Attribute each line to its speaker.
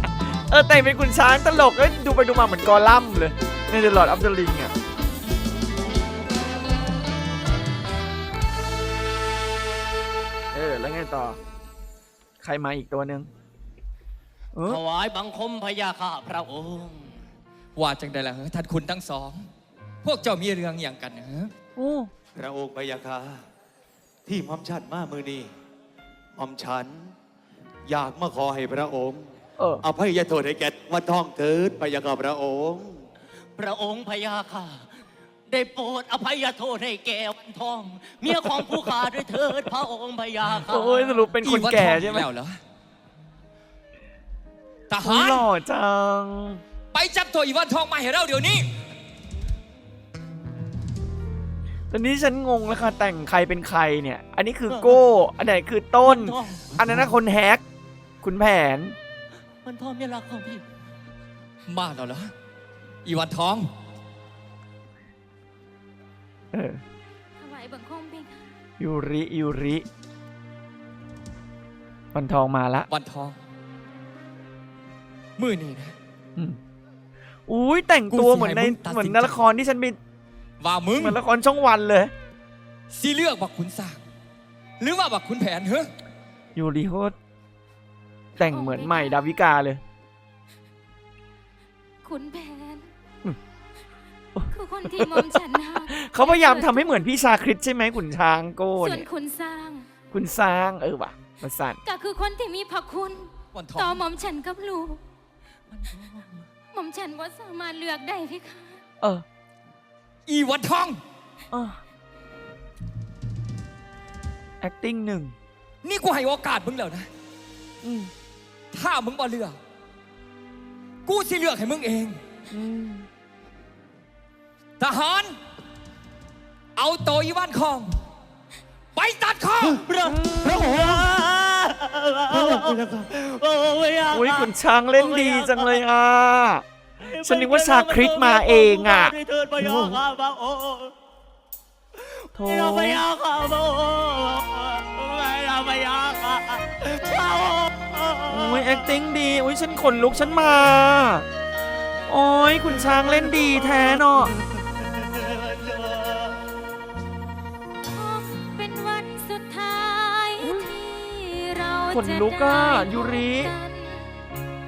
Speaker 1: เออแต่งเป็นคุณช้างตลกเอ้ยดูไปดูมาเหมือนกอลัมน์เลยใน The Lord of the Ring อะเออแล้วไงต่อ ใครมาอีกตัวหนึ่งเออ
Speaker 2: ถวายบังคมพระยาข้าพระองค์
Speaker 3: ว่าจังใดล่ะเฮ้ยท่านคุณทั้งสอง พวกเจ้ามีเรื่องอย่างกันเหรอ
Speaker 1: โอ้
Speaker 4: พระองค์พยาคา ที่หมอมฉันมามือนี้หมอมฉัน อยากมาขอให้พระองค์
Speaker 1: เออ
Speaker 4: อภัยโทษให้แก่วันทองเถิดพยาคาพระองค์
Speaker 2: พระองค์พระยาข้าได้โปรดอภัยโทษให้แก่วันทอง เมียของผู้ขาด้วยเถิดพระองค์พระยาข้า
Speaker 1: โอ้ยสรุปเป็นคนแก่ใช่ไหม
Speaker 3: อีวันทองแล้วเหรอท
Speaker 1: โอ้
Speaker 3: หายร
Speaker 1: หล่อจัง
Speaker 3: ไปจับตัวอีวันทองมาให้เราเดี๋ยวนี้
Speaker 1: ตอนนี้ฉันงงแล้วค่ะแต่งใครเป็นใครเนี่ย อันนี้คือโก้ อันไหนคือต้น
Speaker 2: วันทอง
Speaker 1: อันนั้นนะคนแฮก คุณแผน
Speaker 2: วันทองเมียรักของพี่
Speaker 3: มาแล้วเหรออีวันทอง
Speaker 1: เออ
Speaker 5: ถวายบังคมเพคะ
Speaker 1: ยูริยูริวันทองมาละ
Speaker 3: วันทอง มือนี่นะ
Speaker 1: อืมอุ้ยแต่งตัว
Speaker 3: กูสิ
Speaker 1: เหมือนใน
Speaker 3: ให้มึงตัดสิน
Speaker 1: เหมือนในละครที่ฉันไป
Speaker 3: ว่ามึง
Speaker 1: เหมือนละครช่องวันเลย
Speaker 3: สิเลือกบักขุนสร้างหรือว่าบักขุนแผนเฮ้อ
Speaker 1: ยูริโคตรแต่งเหมือนใหม่ดาวิกาเลย
Speaker 5: ขุนแผน
Speaker 1: อืม
Speaker 5: คือคนที่หมอมฉันหา
Speaker 1: เขาพยายามทำให้เหมือนพี่ชาคริตใช่ไหมขุนช้างโก้
Speaker 5: ส่วน
Speaker 1: เนี่ย
Speaker 5: ขุนสร้าง
Speaker 1: ขุนช้างเออว่ะประสาน
Speaker 5: ก็คือคนที่มีพระคุณ
Speaker 3: วันทอง
Speaker 5: ต่อหมอมฉันกับลูกหม่อมฉันว่าสามารถเลือกได้พี่คะ
Speaker 1: เออ
Speaker 3: อีวันทอง
Speaker 1: เออ acting หนึ่ง
Speaker 3: นี่กูให้โอกาสมึงแล้วนะ
Speaker 1: อืม
Speaker 3: ถ้ามึงบ่เลือก กูสิเลือกให้มึงเอง
Speaker 1: อืม
Speaker 3: ทหาร เอาโตวอีวันคอง ไปตัดคอ
Speaker 2: พระพระองค์โอ้ย
Speaker 1: อุ้ยขุนช้างเล่นดีจังเลยอะ ฉันนึกว่าชาคริตมาเองอะ
Speaker 2: เถิดพระยาค่ะพระองค์
Speaker 1: โถ
Speaker 2: ไม่เอาพระยาค่ะพระองค์ไม่เอาพระยาค่ะพระองค์
Speaker 1: อุ้ย acting ดีอุ้ยฉันขนลุกฉันมา โอ้ยขุนช้างเล่นดีแท้เนาะ
Speaker 5: เป็นวันสุดท้ายที่เรา
Speaker 1: ขน
Speaker 5: จะ
Speaker 1: ลุกอะ
Speaker 5: ได้
Speaker 1: ยูริ